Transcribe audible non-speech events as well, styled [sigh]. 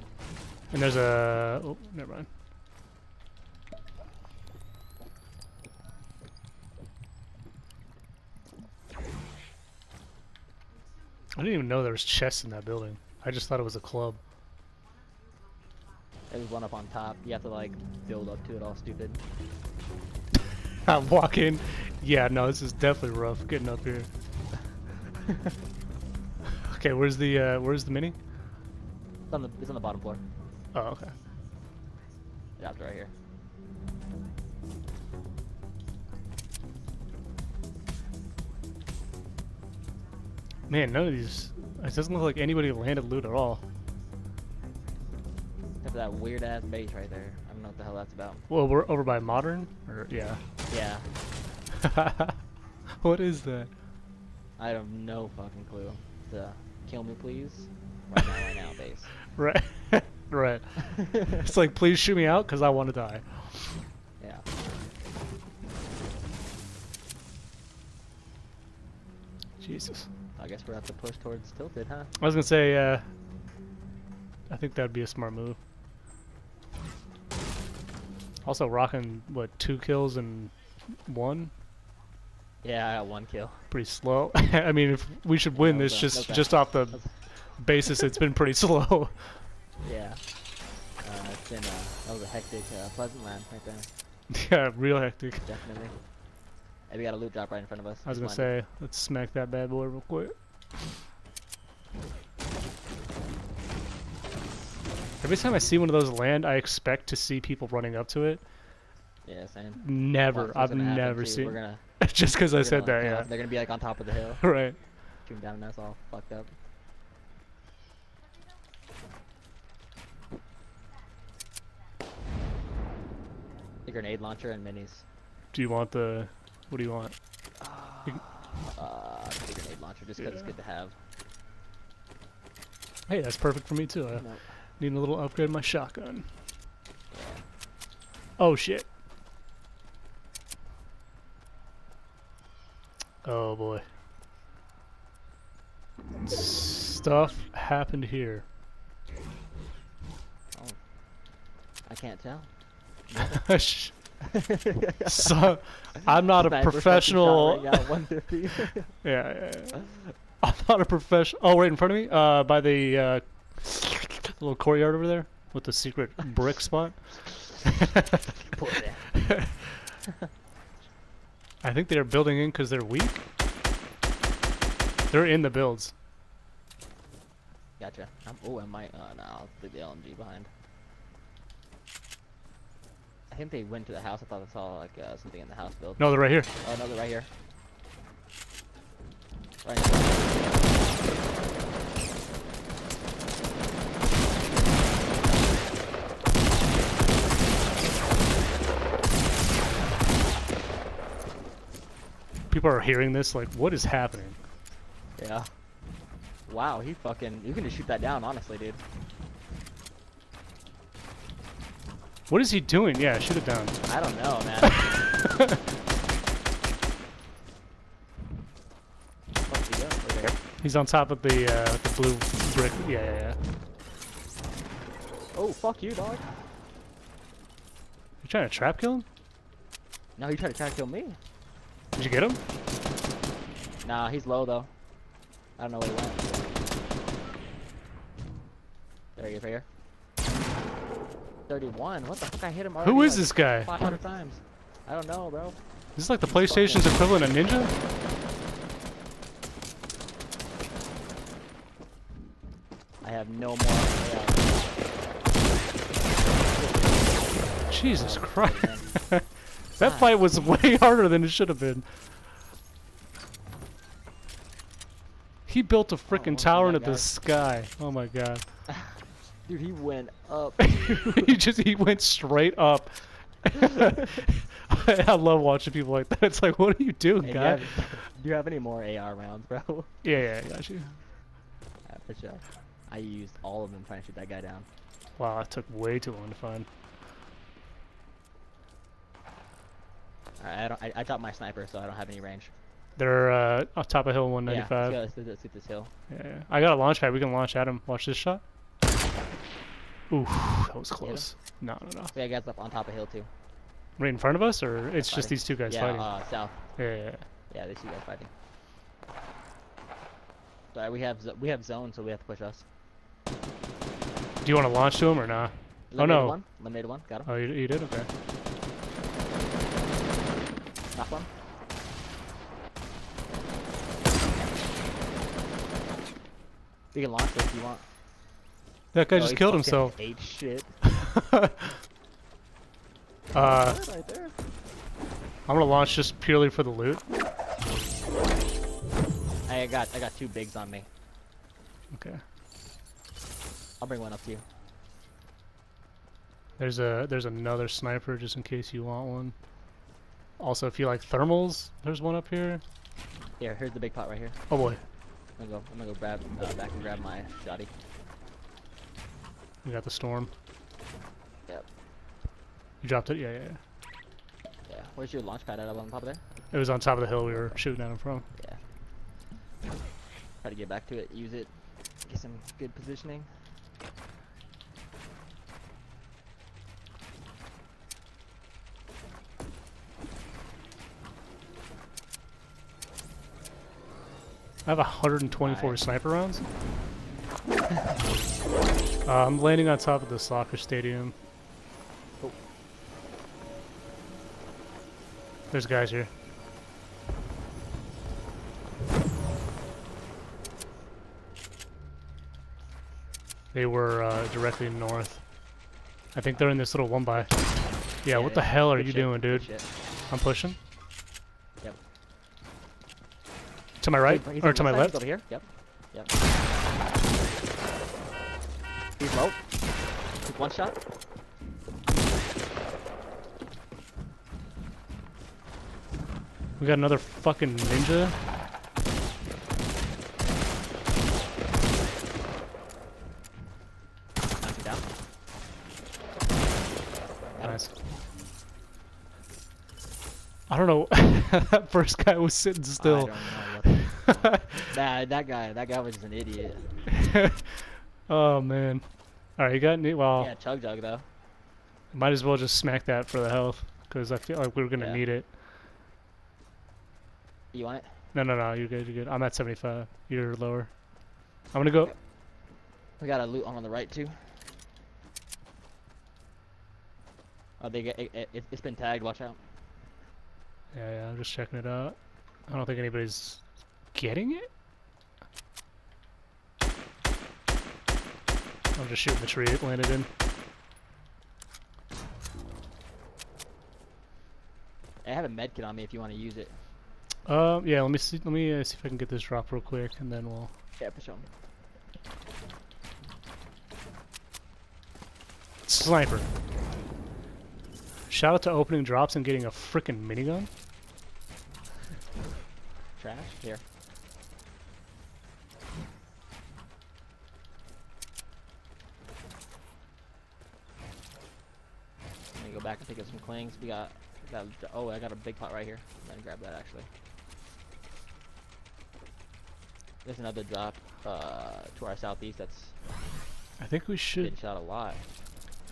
And there's a. Oh, never mind. I didn't even know there was chests in that building. I just thought it was a club. There's one up on top. You have to like build up to it all stupid. [laughs] I'm walking. Yeah, no, this is definitely rough getting up here. [laughs] okay, where's the uh, where's the mini? It's on the it's on the bottom floor. Oh, okay. It's right here. Man, none of these. It doesn't look like anybody landed loot at all. Except for that weird ass base right there. I don't know what the hell that's about. Well, we're over by modern, or yeah. Yeah, [laughs] what is that? I have no fucking clue. The kill me please. Right now, right now, base. [laughs] Right, [laughs] right. [laughs] It's like, please shoot me out, cause I want to die. Yeah. Jesus. I guess we're have to push towards tilted, huh? I was gonna say, uh, I think that'd be a smart move. Also, rocking what two kills and one, Yeah, I got one kill. pretty slow. [laughs] I mean, if we should win Yeah, this, okay, just okay. just off the basis, it's been pretty [laughs] slow. Yeah. Uh, it's been uh, that was a hectic uh, Pleasant Land right there. [laughs] yeah, real hectic. Definitely. Hey, we got a loot drop right in front of us. I was gonna say, let's smack that bad boy real quick. Every time I see one of those land, I expect to see people running up to it. Yeah, same. Never, I've never seen. We're gonna. [laughs] Just because I said that, uh, yeah. They're gonna be like on top of the hill, [laughs] right. shooting down on us all fucked up. The grenade launcher and minis. Do you want the? What do you want? You Uh, the grenade launcher just 'cause it's Yeah. good to have. Hey, that's perfect for me too. I No. need a little upgrade my shotgun. Yeah. Oh shit. Oh boy. Stuff happened here. Oh. I can't tell. [laughs] So, I'm not a Sniper fucking shot professional. right [laughs] yeah, yeah, yeah. I'm not a professional. Oh, right in front of me. Uh, by the uh, little courtyard over there. with the secret brick spot. [laughs] I think they're building in because they're weak. They're in the builds. Gotcha. I'm, oh, I might. Uh, no, I'll leave the LMG behind. I think they went to the house. I thought I saw like uh, something in the house build. No, they're right here. Oh no, they're right here. Right here. People are hearing this like, what is happening? Yeah. Wow, he fucking. You can just shoot that down, honestly, dude. What is he doing? Yeah, shoot it down. I don't know, man. What's he doing over? He's on top of the uh, the blue brick. Yeah, yeah, yeah. Oh, fuck you, dog. You trying to trap kill him? No, he trying to to kill me. Did you get him? Nah, he's low though. I don't know where he went. There he is, right here. 31. What the fuck? I hit him already. Who is like this guy? 500 times. I don't know, bro. This is like the PlayStation's equivalent of Ninja? I have no more. Yeah. Jesus Oh, [laughs] Christ. [laughs] that fight was way harder than it should have been. He built a freaking what's oh tower into the sky. Oh my god. [laughs] Dude, he went up. [laughs] he just he went straight up. [laughs] I love watching people like that. It's like, what are you doing, Hey, do, you guy? have, do you have any more AR rounds, bro? Yeah, yeah, I got you. yeah, for sure. I used all of them trying to shoot that guy down. Wow, that took way too long to find. Alright, I don't. I, I dropped my sniper, so I don't have any range. They're uh, on top of hill Yeah, 195. let's, go, let's, let's, let's this hill. Yeah, yeah. I got a launch pad. We can launch at him. Watch this shot. Oof, that was close. No, no, no. We got guys up on top of hill too. Right in front of us, or it's just these two guys yeah, fighting? uh, south. yeah, yeah, yeah. Yeah, they see guys fighting. Sorry, we have we have zone, so we have to push us. Do you want to launch to him or not? Oh no. One. Eliminated one. Got him. Oh, you, you did? Okay. Knock one. We can launch it if you want. That guy Oh, just killed himself. Ate shit. [laughs] uh, right there. I'm gonna launch just purely for the loot. I got I got two bigs on me. Okay. I'll bring one up to you. There's a there's another sniper just in case you want one. Also, if you like thermals, there's one up here. Here, here's the big pot right here. Oh boy, I'm gonna go. I'm gonna go grab uh, back and grab my shotty. we got the storm. Yep. You dropped it? Yeah, yeah. yeah. Yeah. Where's your launch pad at up on top of there? It was on top of the hill we were shooting at him from. Yeah. Try to get back to it. Use it. Get some good positioning. I have 124 Nice. sniper rounds. Uh, I'm landing on top of the soccer stadium. Oh. There's guys here. They were uh, directly north. I think they're in this little one by. Yeah, what the hell are you shit, doing, dude? I'm pushing. Yep. To my right He's or to my left? Over here. Yep. Yep. He's low. Took one shot. We got another fucking ninja. Knocked him down. Nice. I don't know. [laughs] that first guy was sitting still. Don't know what Nah, that guy, that guy was just an idiot. [laughs] oh man. All right, you got any? Well, Yeah, chug jug though. might as well just smack that for the health because I feel like we're gonna Yeah. need it. You want it? No, no, no. You're good. You're good. I'm at 75. You're lower. I'm gonna go. We got a loot on on the right too. Oh, they get it, it, it's been tagged. Watch out. Yeah, yeah, I'm just checking it out. I don't think anybody's getting it. I'm just shooting the tree it landed in. I have a med kit on me if you want to use it. Um, yeah, let me see. Let me uh, see if I can get this drop real quick, and then we'll. Yeah, for sure. Sniper. Shout out to opening drops and getting a freaking minigun. Trash. Here. Let me go back and pick up some clings. We got, got. Oh, I got a big pot right here. I'm gonna grab that actually. There's another drop uh, to our southeast that's I think we should. been shot a lot.